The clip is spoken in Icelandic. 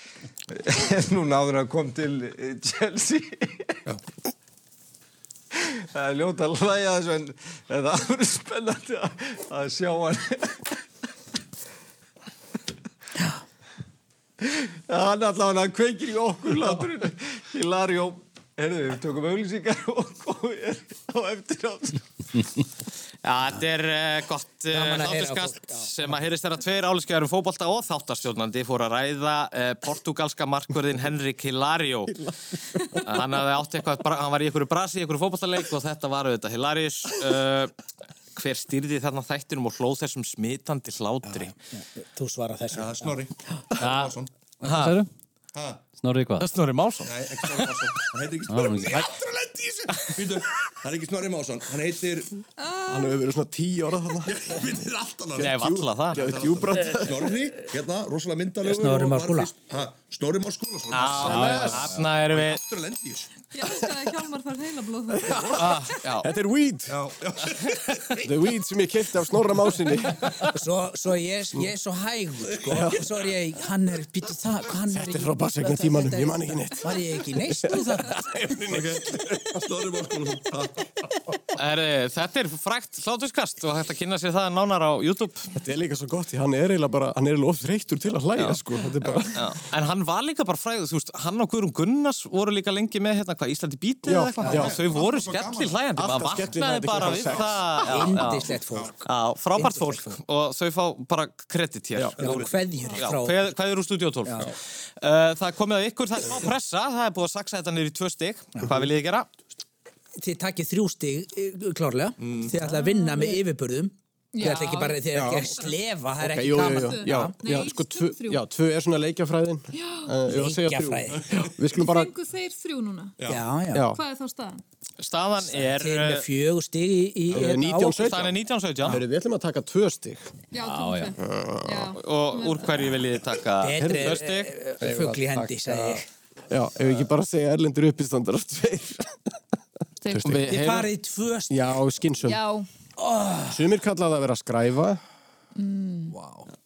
Núna áður en að kom til eh, Chelsea Það er ljóta að hlæja þessu en en það voru spennandi að, að sjá hann Já, Hann allavega hann kveikir í okkur hláturinn Hilario, herðu, við tökum auglýsingar og komum hér á eftir átt Já, þetta er uh, gott uh, Gaman að heyra hlátuskast fólk, já. sem að heyrist þeirra tveir álískjaður um fótbolta og þáttarstjórnandi fór að ræða uh, portugalska markverðin Henrik Hilario. hann hafði átt eitthvað, bra- hann var í einhverju brasi í einhverju fótballtaleik og þetta var auðvitað Hilarius. Uh, hver stýrði þarna þættinum og hlóð þessum smitandi hlátri? Þú svara þessu. Já, snorri. Málsson. Ha? Særu? Ha? Snorri hvað? Snorri Málsson. Nei, ekki Snorri Másson. Hann heitir ekki Já, hann- Snorri Másson. Ég ætla að Ah, lendi í þessu. Býtu, það er ekki Snorri Másson. Hann heitir... Hann hefur verið svona tíu ára þarna Við erum allt annað. Nei, varla það. Geðveikt Það er djúbrat. alltaf. Snorri, hérna, rosalega myndalegur. Snorri og Már Skúla. varðist- Ha, Snorri Már Skúla. Já, Ah. já, Ah. þarna erum við- Aftur að lendi í þessu. Ég elska að Hjálmar fær heila blóð Ah, já. Þetta er weed já, já. The weed sem ég kipti af snorra másinni Svo, svo ég, ég er svo hægur, sko. Svo er ég, hann er, býttu það, hann er ekki... Þetta er frá Barseigna tímanum, þetta- ég man ekki neitt. Var ég ekki neist nú það? Snorri Már Skúla. Herri, þetta er frækt hlátuskast og hægt að kynna sér það nánar á YouTube. Þetta er líka svo gott, því hann er eiginlega bara Hann er eiginlega oft reyktur til að hlæja, Já. sko Þetta er bara Já. En hann var líka bara fræður, þú veist, hann og Guðrún Gunnars voru líka lengi með hérna hvað Íslandi bítið Já, eða eitthvað. já. Þau voru skelli hlæjandi, Alltaf maður skellihlæjandi vaknaði bara klukkan við sex. það. Já, já. Yndislegt fólk. Já, frábært fólk og þau fá bara kredit hér. Já, og kveðjur Já, frá- kveð- kveðjur úr Studio 12. Uh, það er komið að ykkur, það er smá pressa, það er búið að saksa þetta niður í tvö stygg. Hvað viljið þið gera? Þið takkið þrjú stig, eh, klárlega. Þið ætla að vinna með yfirburðum. Þið Já. ætla ekki bara, þið er ekki að slefa, það er Ok, jú, ekki jú, gaman. jú, já, já, sko, tvö, já, tvö er svona leikjafræðin Eh, ég var að segja þrjú. Leikjafræði. Já, Við skulum bara Fengu þeir þrjú núna? Já. Já, já. Já. Hvað er þá staðan? Staðan er... eh, Þið er með fjögur stig í... í Eh, 1917. Staðan er 1917. Heyrðu, Við ætlum að taka tvö stig Já, já. Og úr hverju viljið þið taka Betri er, tvö stygg? fugl í hendi, sagði ég. Já, ef við ekki bara segja erlendur uppistandar af tveir Tvö stig. Þið farið í tvö stig. Já, skynsum Já. Sumir kalla það að vera að skræfa